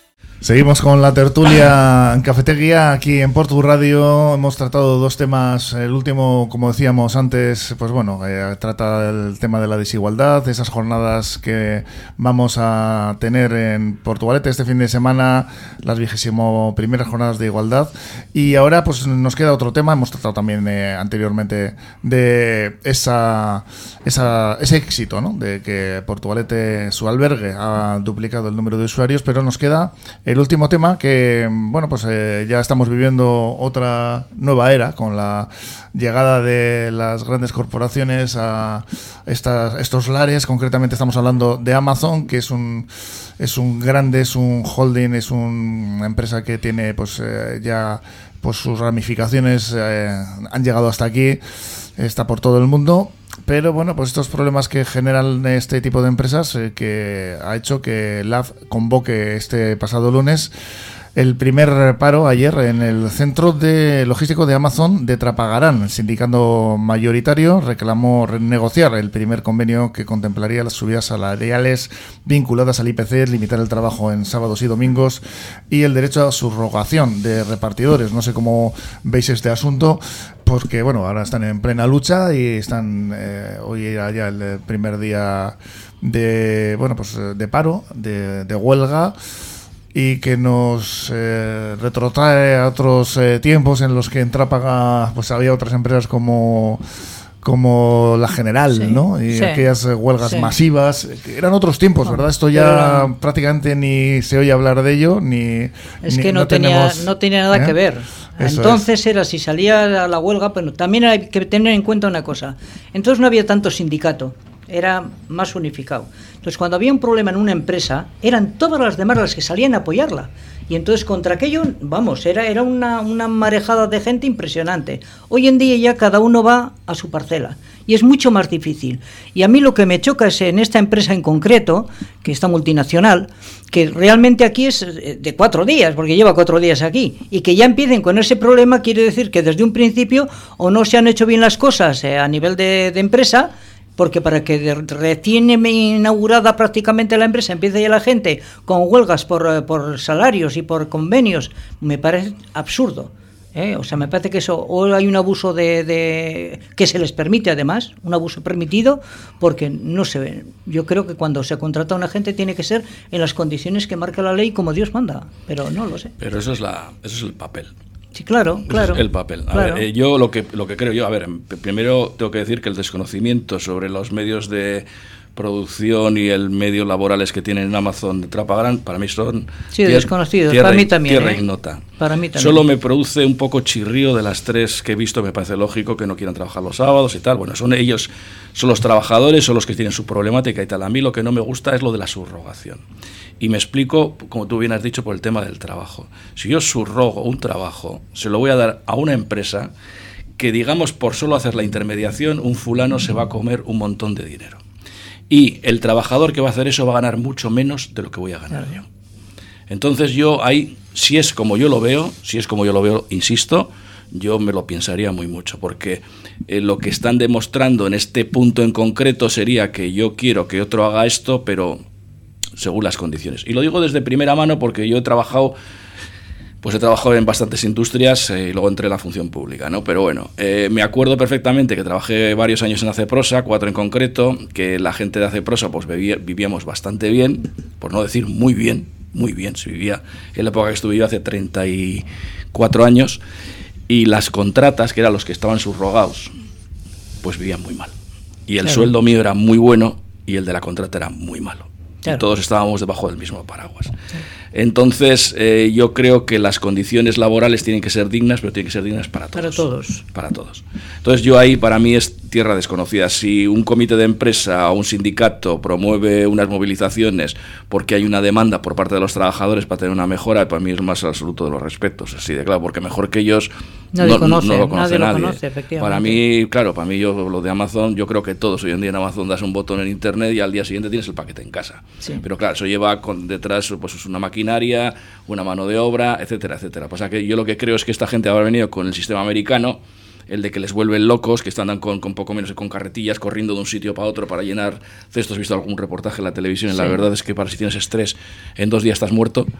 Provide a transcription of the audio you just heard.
Seguimos con la tertulia en Cafetería aquí en Portu Radio. Hemos tratado dos temas. El último, como decíamos antes, pues bueno, eh, trata el tema de la desigualdad, esas jornadas que vamos a tener en Portugalete este fin de semana, las vigésimo primeras jornadas de igualdad. Y ahora, pues nos queda otro tema. Hemos tratado también eh, anteriormente de esa, esa, ese éxito, ¿no? De que Portugalete, su albergue, ha duplicado el número de usuarios, pero nos queda el último tema que, bueno, pues eh, ya estamos viviendo otra nueva era con la llegada de las grandes corporaciones a estas, estos lares. Concretamente estamos hablando de Amazon, que es un, es un grande, es un holding, es una empresa que tiene pues eh, ya pues sus ramificaciones eh, han llegado hasta aquí, está por todo el mundo pero bueno, pues estos problemas que generan este tipo de empresas eh, que ha hecho que LAF convoque este pasado lunes el primer paro ayer en el centro de logístico de Amazon de Trapagarán. El sindicato mayoritario reclamó renegociar el primer convenio que contemplaría las subidas salariales vinculadas al IPC, limitar el trabajo en sábados y domingos y el derecho a subrogación de repartidores. No sé cómo veis este asunto, porque bueno, ahora están en plena lucha y están eh, hoy era ya el primer día de bueno pues de paro, de, huelga y que nos eh, retrotrae a otros eh, tiempos en los que en Trápaga pues había otras empresas como como la general, ¿no? Y aquellas huelgas masivas. Eran otros tiempos, ¿verdad? Esto ya prácticamente ni se oye hablar de ello, ni... Es que no, tenía, no tenía nada que ver. Entonces era, si salía a la huelga, pero también hay que tener en cuenta una cosa. Entonces no había tanto sindicato, era más unificado. Entonces cuando había un problema en una empresa, eran todas las demás las que salían a apoyarla. Y entonces contra aquello, vamos, era, era una, una marejada de gente impresionante. Hoy en día ya cada uno va a su parcela y es mucho más difícil. Y a mí lo que me choca es en esta empresa en concreto, que está multinacional, que realmente aquí es eh, de cuatro días, porque lleva cuatro días aquí, y que ya empiecen con ese problema quiere decir que desde un principio o no se han hecho bien las cosas eh, a nivel de, de empresa, porque para que recién inaugurada prácticamente la empresa empiece ya la gente con huelgas por, eh, por salarios y por convenios, me parece absurdo. ¿eh? O sea, me parece que eso, o hay un abuso de, que se les permite además, un abuso permitido, porque no se ve. Yo creo que cuando se contrata a una gente tiene que ser en las condiciones que marca la ley como Dios manda, pero no lo sé. Pero eso es, la, eso es el papel. Sí, claro, claro. el papel. A ver, eh, yo lo que, lo que creo yo, a ver, primero tengo que decir que el desconocimiento sobre los medios de producción y el medio laborales que tienen en Amazon de Trapagrán, para mí son sí, desconocidos, para mí también. Tierra ¿eh? ignota. Para mí también. Solo me produce un poco chirrío de las tres que he visto, me parece lógico que no quieran trabajar los sábados y tal. Bueno, son ellos, son los trabajadores, son los que tienen su problemática y tal. A mí lo que no me gusta es lo de la subrogación. Y me explico, como tú bien has dicho, por el tema del trabajo. Si yo subrogo un trabajo, se lo voy a dar a una empresa que, digamos, por solo hacer la intermediación, un fulano se va a comer un montón de dinero. y el trabajador que va a hacer eso va a ganar mucho menos de lo que voy a ganar yo. Entonces yo ahí, si es como yo lo veo, si es como yo lo veo, insisto, yo me lo pensaría muy mucho, porque eh, lo que están demostrando en este punto en concreto sería que yo quiero que otro haga esto, pero según las condiciones. Y lo digo desde primera mano porque yo he trabajado pues he trabajado en bastantes industrias eh, y luego entré en la función pública, ¿no? Pero bueno, eh, me acuerdo perfectamente que trabajé varios años en Aceprosa, cuatro en concreto, que la gente de Aceprosa pues vivíamos bastante bien, por no decir muy bien, muy bien, se vivía en la época que estuve yo hace 34 años, y las contratas, que eran los que estaban subrogados, pues vivían muy mal. Y el sueldo mío era muy bueno y el de la contrata era muy malo. Y todos estábamos debajo del mismo paraguas. Entonces, eh, yo creo que las condiciones laborales tienen que ser dignas, pero tienen que ser dignas para todos. Para todos. Para todos. Entonces, yo ahí, para mí, es tierra desconocida. Si un comité de empresa o un sindicato promueve unas movilizaciones porque hay una demanda por parte de los trabajadores para tener una mejora, para mí es más absoluto de los respetos. Así de claro, porque mejor que ellos nadie no, conoce, lo conoce nadie. para mí, claro, para mí, yo lo de Amazon, yo creo que todos hoy en día en Amazon das un botón en internet y al día siguiente tienes el paquete en casa. Pero claro, eso lleva con, detrás pues, una máquina una mano de obra, etcétera, etcétera. Pasa que yo lo que creo es que esta gente habrá venido con el sistema americano, el de que les vuelven locos, que están con, con poco menos con carretillas corriendo de un sitio para otro para llenar cestos. He visto algún reportaje en la televisión y la verdad es que para si tienes estrés, en dos días estás muerto.